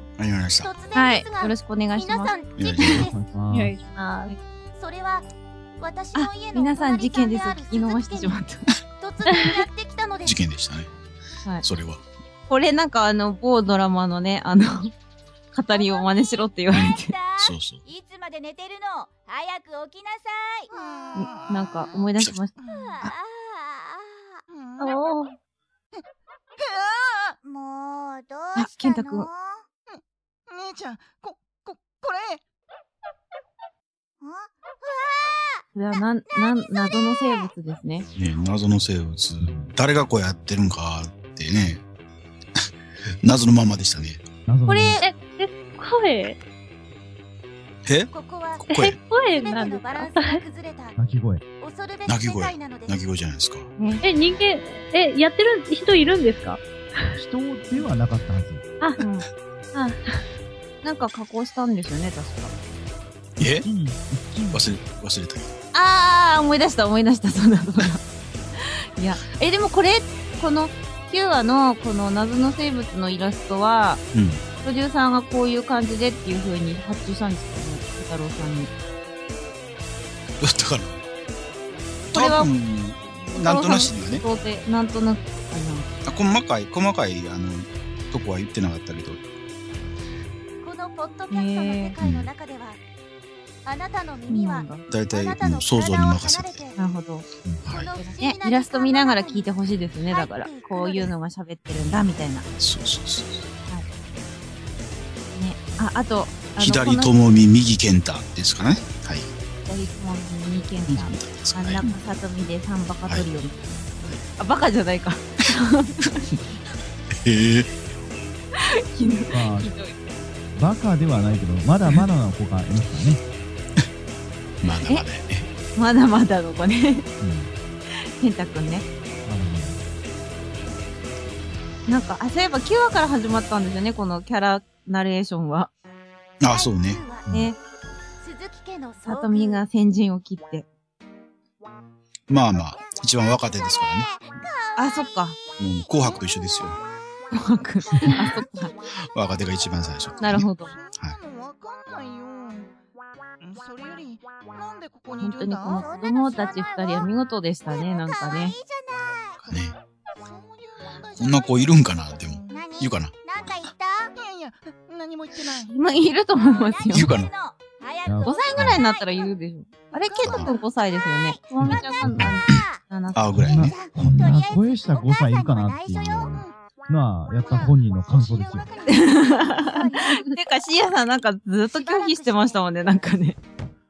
始まりました。突は然いですが、、よろしくお願いし皆ます。さん事件です。お願いいしますそれは私のあ家、の皆さん事件です。お隣聞き逃してしまさんっである鈴木家に突然やってきたのです。事件でしたね。た。はい。それは。これなんかあの、某ドラマのね、あの、語りを真似しろって言われて、そうそう。いつまで寝てるの早く起きなさいんなんか思い出しました。あおーーもうどあう健し太たくんの姉ちゃん、こ、こ、これこれはなん、なん、謎の生物ですね。ね謎の生物。誰がこうやってるんかってね。 謎のままでしたね。これ、声、えここは声え、声全なてんでのすバランかスが崩れた鳴き声。恐るべき世界なのです泣き声じゃないですか。 え、人間、え、やってる人いるんですか人ではなかったはず。うんあ。なんか加工したんですよね、確か。えいい、忘れ、忘れた。あー、思い出した、思い出した、そうだ、そうだ。いや、え、でもこれ、この9話のこの謎の生物のイラストは、うん。プロデューサーがこういう感じでっていう風に発注したんですかね、小太郎さんに。だから、これは多分、なんとなしにはね、想定、なんとなく、あの、あ細かい、細かい、あの、とこは言ってなかったけど、このポッドキャストの世界の中ではあなたの耳はな大あ体、なたものう想像に体を任せ離れて。てるほど。こはい。の不思議ね、なイラスト見ながら聞い時て間の中ほにしいですね、だから。こういうのが喋ってるんだ、みたいな。ね。そうそうそう。あ、あと、あの左ことのもみ、右健太ですかね。はい。左ともみ、右右健健太。太ですか真ね。んはい中さとみで三バカトリオみたいな。あ、バカじゃないか。へえ。ひどい。まあ、ひどいバカではないけど、まだまだな子がいますからね。まだまだね。まだまだの子ね。 うん健太くんね。あのね。なんか、あ、そういえば9話から始まったんですよね、このキャラナレーションは。あ、そうね。ね。鈴木家のさとみが先陣を切って。まあまあ、一番若手ですからね。あ、そっか。 もう紅白と一緒ですよ。紅白。あ、そっか。若手が一番最初、なるほど。そんなのわかんないよ。それより、なんでここにい本当るんにだこの子供たち二人は見事でしたね、なんかね。ね。そういう問題じこゃんなない子いるんかなでも。何言うかななんか言ったいやいや、何も言ってない。今いると思いますよ。言うかな5歳ぐらいになったら言うでしょ。あれ、ケイトくん5歳ですよね。ともみちゃんが7歳。青ぐらいね。こんな声した5歳いるかなっていうのは、やった本人の感想ですよ。てか、シーヤさんなんかずっと拒否してましたもんね、なんかね。